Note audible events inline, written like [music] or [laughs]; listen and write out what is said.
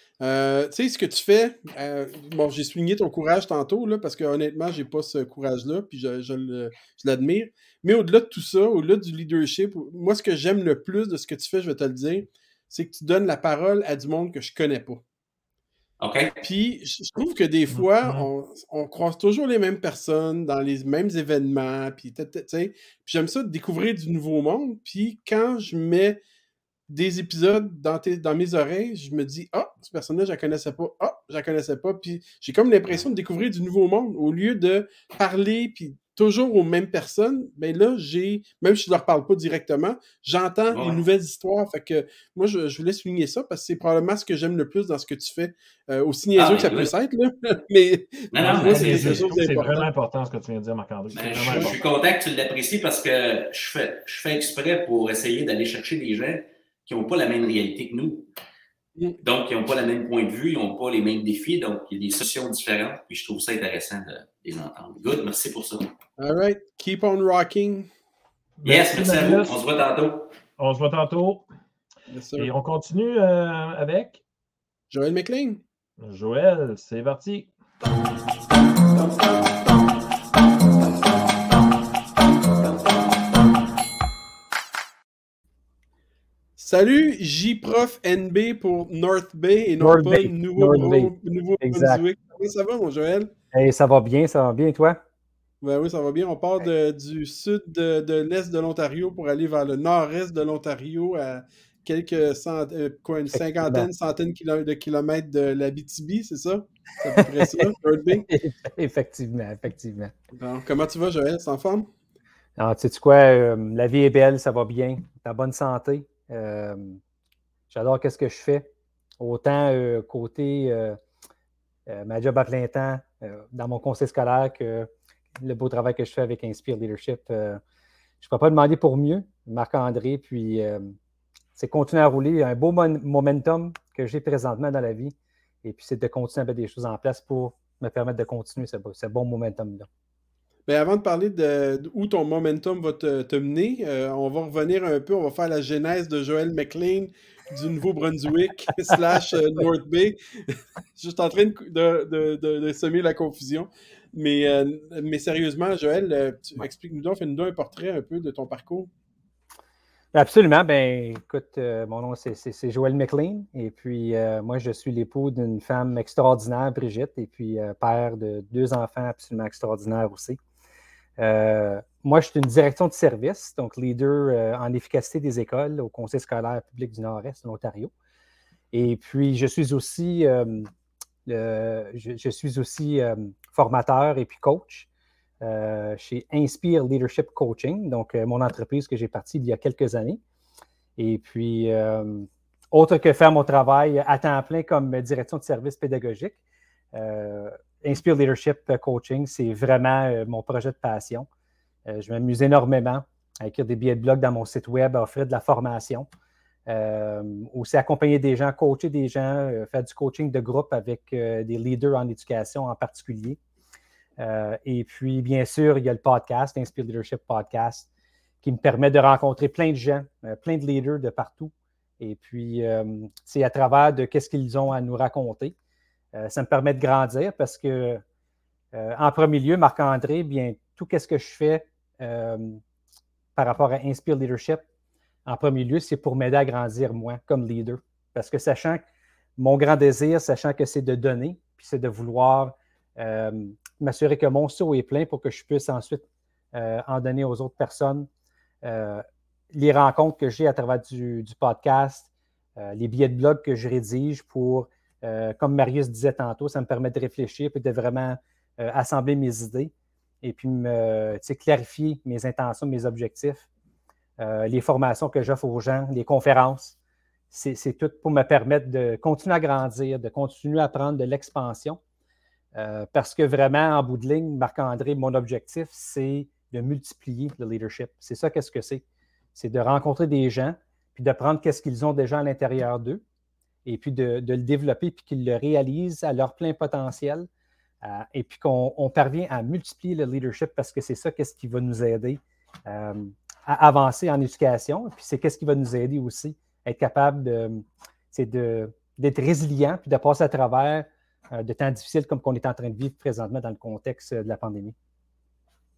tu sais, ce que tu fais, bon, j'ai souligné ton courage tantôt, là, parce que honnêtement, j'ai pas ce courage-là, puis je, je l'admire. Mais au-delà de tout ça, au-delà du leadership, moi, ce que j'aime le plus de ce que tu fais, je vais te le dire, c'est que tu donnes la parole à du monde que je connais pas. Puis je trouve que des fois, on, on, croise toujours les mêmes personnes dans les mêmes événements. Puis, j'aime ça de découvrir du nouveau monde. Puis quand je mets des épisodes dans, dans mes oreilles, je me dis Ah, ce personnage, je ne connaissais pas. Ah, je ne connaissais pas. Puis j'ai comme l'impression de découvrir du nouveau monde au lieu de parler puis toujours aux mêmes personnes, mais ben là, j'ai, même si je ne leur parle pas directement, j'entends une nouvelles histoires. Fait que moi, je, je, voulais souligner ça parce que c'est probablement ce que j'aime le plus dans ce que tu fais. Euh, aussi niaiseux ah, que ça peut être, là. [laughs] mais, c'est vraiment important ce que tu viens de dire, Marc-André. Ben, je, je, suis content que tu l'apprécies parce que je fais, je fais exprès pour essayer d'aller chercher des gens qui n'ont pas la même réalité que nous. Mm. Donc, ils n'ont pas le même point de vue, ils n'ont pas les mêmes défis, donc il y a des solutions différentes. Puis je trouve ça intéressant de les entendre. Good, merci pour ça. All right, keep on rocking. Yes, merci, à vous. On se voit tantôt. On se voit tantôt. Et on continue euh, avec Joël McLean. Joël, c'est parti. Salut, J-Prof NB pour North Bay et non pas Nouveau-Brunswick. Nouveau Comment ça va, mon Joël? ça va bien, ça va bien, toi? Ben oui, ça va bien. On part du sud de, l'est de l'Ontario pour aller vers le nord-est de l'Ontario à quelques centaines, euh, quoi, une cinquantaine, centaine de kilomètres de la BTB, c'est ça? C'est à peu près ça, [laughs] North Bay? effectivement, effectivement. comment tu vas, Joël? C'est en forme? Alors, tu sais quoi? Euh, la vie est belle, ça va bien. T'as bonne santé? Euh, j'adore ce que je fais. Autant euh, côté euh, ma job à plein temps dans mon conseil scolaire que le beau travail que je fais avec Inspire Leadership. je ne peux pas demander pour mieux, Marc-André, puis c'est continuer à rouler un beau momentum que j'ai présentement dans la vie. Et puis, c'est de continuer à mettre des choses en place pour me permettre de continuer ce, bon momentum-là. Bien, avant de parler de, où ton momentum va te, mener, euh, on va revenir un peu, on va faire la genèse de Joël McLean du Nouveau-Brunswick [laughs] slash euh, North Bay. [laughs] Je suis en train de, semer la confusion. Mais, euh, mais sérieusement, Joël, explique-nous donc, fais-nous donc un portrait un peu de ton parcours. Absolument. Ben, écoute, euh, mon nom, c'est Joël McLean. Et puis, euh, moi, je suis l'époux d'une femme extraordinaire, Brigitte, et puis euh, père de deux enfants absolument extraordinaires aussi. Moi, je suis une direction de service, donc leader en efficacité des écoles au Conseil scolaire public du Nord-Est, en Ontario. Et puis, je suis aussi, je, suis aussi formateur et puis coach. Euh, chez Inspire Leadership Coaching, donc euh, mon entreprise que j'ai partie il y a quelques années. Et puis, euh, autre que faire mon travail à temps plein comme direction de service pédagogique, Inspire Leadership Coaching, c'est vraiment mon projet de passion. je m'amuse énormément à écrire des billets de blog dans mon site web, à offrir de la formation. aussi accompagner des gens, coacher des gens, faire du coaching de groupe avec des leaders en éducation en particulier. Euh, et puis, bien sûr, il y a le podcast, Inspire Leadership Podcast, qui me permet de rencontrer plein de gens, euh, plein de leaders de partout. Et puis, euh, c'est à travers de qu'est-ce qu'ils ont à nous raconter. Ça me permet de grandir parce que, en premier lieu, Marc-André, bien, tout ce que je fais par rapport à Inspire Leadership, en premier lieu, c'est pour m'aider à grandir moi comme leader. Parce que sachant que mon grand désir, sachant que c'est de donner, puis c'est de vouloir m'assurer que mon seau est plein pour que je puisse ensuite euh, en donner aux autres personnes. Euh, les rencontres que j'ai à travers du, podcast, euh, les billets de blog que je rédige pour, comme Marius disait tantôt, ça me permet de réfléchir et de vraiment assembler mes idées et puis me, clarifier mes intentions, mes objectifs. les formations que j'offre aux gens, les conférences, c'est tout pour me permettre de continuer à grandir, de continuer à prendre de l'expansion euh, parce que vraiment, en bout de ligne, Marc-André, mon objectif, c'est de multiplier le leadership. C'est ça qu'est-ce que c'est? C'est de rencontrer des gens, puis de prendre qu'est-ce qu'ils ont déjà à l'intérieur d'eux, et puis de, le développer, puis qu'ils le réalisent à leur plein potentiel, euh, et puis qu'on parvient à multiplier le leadership parce que c'est ça qu'est-ce qui va nous aider euh, à avancer en éducation, puis c'est qu'est-ce qui va nous aider aussi à être capable de, d'être résilient, puis de passer à travers euh, de temps difficiles comme qu'on est en train de vivre présentement dans le contexte de la pandémie.